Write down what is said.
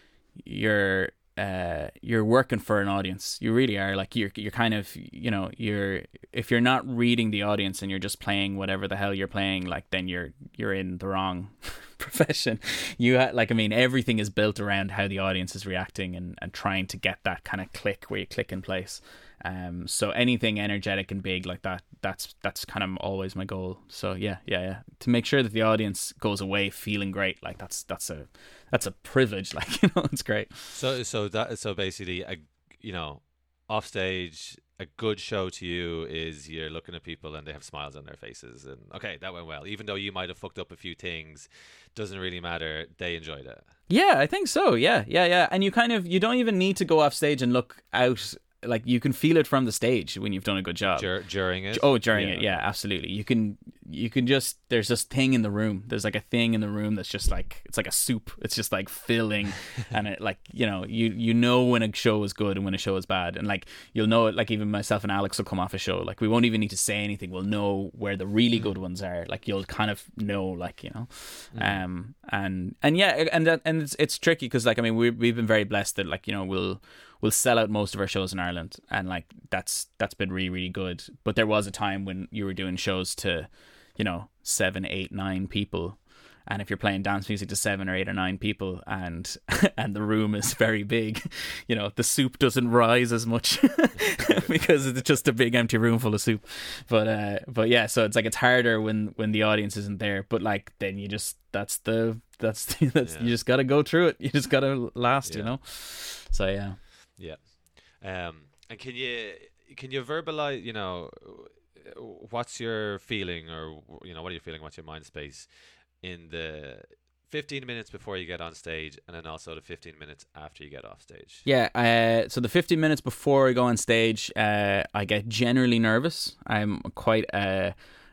you're uh you're working for an audience. You really are. Like you're you're kind of you know you're if you're not reading the audience and you're just playing whatever the hell you're playing like then you're you're in the wrong profession. You ha- like i mean everything is built around how the audience is reacting and and trying to get that kind of click where you click in place um so anything energetic and big like that that's that's kind of always my goal so yeah yeah yeah to make sure that the audience goes away feeling great like that's that's a that's a privilege like you know it's great So so that so basically a you know off stage a good show to you is you're looking at people and they have smiles on their faces and okay that went well even though you might have fucked up a few things doesn't really matter they enjoyed it Yeah, I think so. Yeah, yeah, yeah. And you kind of you don't even need to go off stage and look out. Like you can feel it from the stage when you've done a good job. Dur- during it Oh, during it, yeah, absolutely. You can you can just there's this thing in the room. There's like a thing in the room that's just like it's like a soup. It's just like filling, and it like you know you you know when a show is good and when a show is bad, and like you'll know it. Like even myself and Alex will come off a show. Like we won't even need to say anything. We'll know where the really good ones are. Like you'll kind of know, like you know, um, and and yeah, and that and it's it's tricky because like I mean we we've been very blessed that like you know we'll we'll sell out most of our shows in Ireland, and like that's that's been really really good. But there was a time when you were doing shows to, you know, seven, eight, nine people, and if you're playing dance music to seven or eight or nine people, and and the room is very big, you know, the soup doesn't rise as much because it's just a big empty room full of soup. But uh, but yeah, so it's like it's harder when when the audience isn't there. But like then you just that's the that's the, that's Yeah. you just got to go through it. You just got to last, you know. So yeah. Yeah. Um, and can you can you verbalize? You know, what's your feeling, or you know, what are you feeling? What's your mind space in the fifteen minutes before you get on stage, and then also the fifteen minutes after you get off stage? Yeah, uh, so the 15 minutes before I go on stage, uh, I get generally nervous. I'm quite, uh,